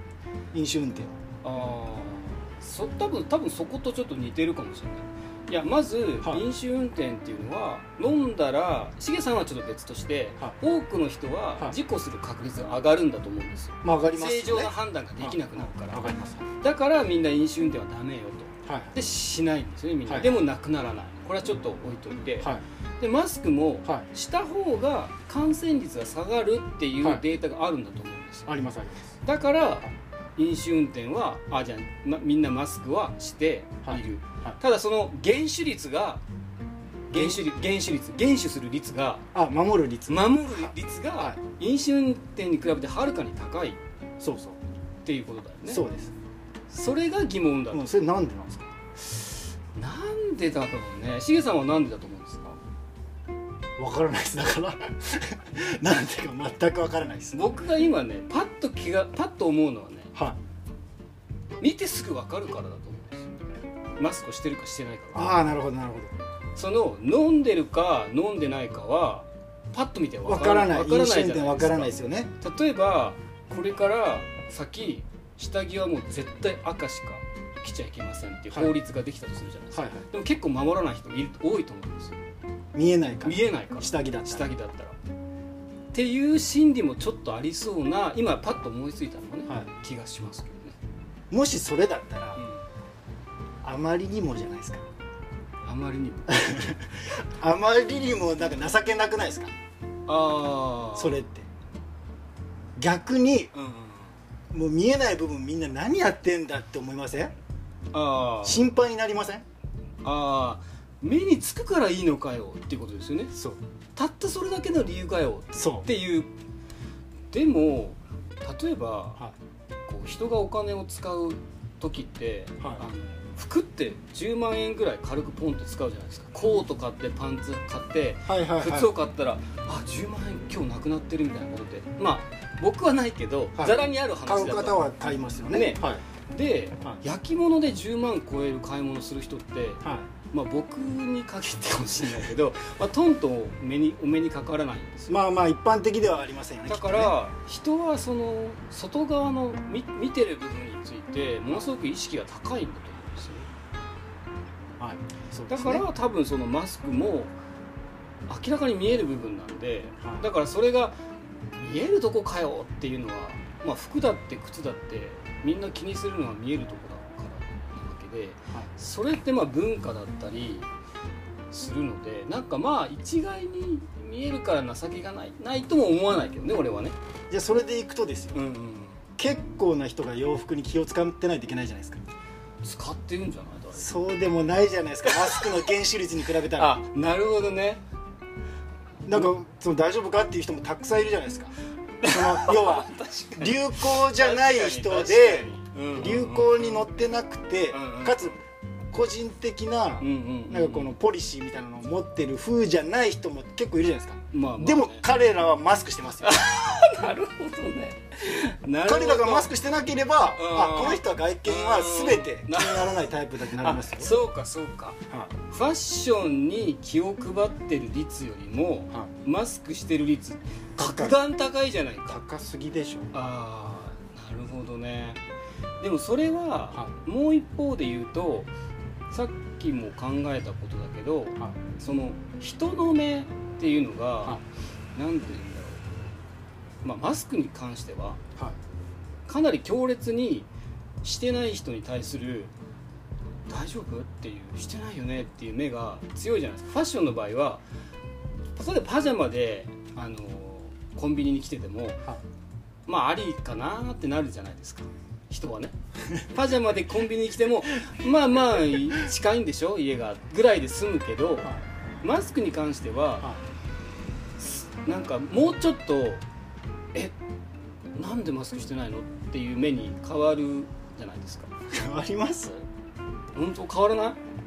飲酒運転はああそ多分多分そことちょっと似てるかもしれないいやまず、はい飲酒運転っていうのは飲んだらしげさんはちょっと別として、は多くの人ははい事故する確率が上がるんだと思うんですよ、まあ上がりますよ正ね常な判断ができなくなるから、わかりますはだからみんな飲酒運転はダメよといでしないんですよねみんな、はいでもなくならないこれはちょっと置いといて、はいでマスクもはした方が感染率が下がるっていはいうデータがあるんだと思うんですよいありますありますだから飲酒運転はあじゃあ、まみんなマスクはしてはいいる、はいただその減酒率が減酒率減酒率減酒する率があ守る率守る率はが飲酒運転に比べてはるかに高いっそうそう、ていうことだよねそうです、それが疑問だと、うん、それなんでなんですかなんでだろうねしげさんはなんでだと思うんですかわからないですだから なんていうか全くわからないです僕が今ねパッと気がパッと思うのはねはい見てすぐ分かるからだと思うんですよマスクをしてるかしてないかああなるほどなるほどその飲んでるか飲んでないかはパッと見て分わかかららなないい分から飲な酒い運じ転ゃないわでからないですすよねか例えばこれから先下着はもう絶対赤しか着ちゃいけませんっていうはい法律ができたとするじゃないですか、はいはいでも結構守らない人いる多いと思うんですよ見えないから見えないから下着だった下ら着だったらっていう心理もちょっとありそうな今パッと思いついたのがね、は気がしますけどね、もしそれだったらうあまりにもじゃないですかん、あまりにもあまりにもなんか情けなくないですかああ それって逆にうんうんもう見えない部分みんな何やってんだって思いませんあー心配になりませんあー目につくからいいのかよっていうことですよねそうたったそれだけの理由かよそっていうでも例えばはこう人がお金を使う時って、はいあの服って10万円ぐらい軽くポンって使うじゃないですかコート買ってパンツ買ってい、はいはいはい靴を買ったら、あ10万円今日なくなってるみたいなことってまあ僕はないけど、はいざらにある買話うだ方とは買いますよねねはいで、はい焼き物で10万超える買い物する人って、はいまあ、僕に限ってかもしれないけど、まあ、トントン目にお目にかからないんですよ、まあまあ一般的ではありませんよねだかきっとねら人はその外側の見見てる部分についてものすごく意識が高いんだと思うんですよはいそうでだすかねら多分そのマスクも明らかに見える部分なんで、はいだからそれが見えるとこかよっていうのは、まあ、服だって靴だってみんな気にするのは見えるとこだからなわけではいそれってまあ文化だったりするのでなんかまあ一概に見えるから情けがないないとも思わないけどね俺はね。じゃあそれでいくとですようんうん結構な人が洋服に気を使ってないといけないじゃないですか使ってるんじゃない誰かそうでもないじゃない ですかマスクの減収率に比べたらあなるほどねなんかその大丈夫かっていう人もたくさんいるじゃない ですかその要は流行じゃない人で流行に乗ってなくてうんうんかつ個人的なうんうんうんなんかこのポリシーみたいなのを持ってる風じゃない人も結構いるじゃないですかまあまあねでも彼らはマスクしてますよなるほどねなるほ彼どらがマスクしてなければうんあこの人は外見は全て気にならないタイプだってなりますあよそうかそうかはファッションに気を配ってる率よりもいはいマスクしてる率高い格段高いじゃないか高すぎでしょあーなるほどねでもそれははもう一方で言うとさっきも考えたことだけどはその人の目っていうのがは何て言うんだろう、まあ、マスクに関してはいはいかなり強烈にしてない人に対する「大丈夫?」っていう「してないよね」っていう目が強いじゃないですかファッションの場合は例えばパジャマであのコンビニに来ててもまあありかなーってなるじゃないですか人はねパジャマでコンビニに来てもまあまあ近いんでしょ家がぐらいで済むけどマスクに関してははなんかもうちょっとえなんでマスクしてないのっていう目に変わるじゃないですか変わります本当変わらない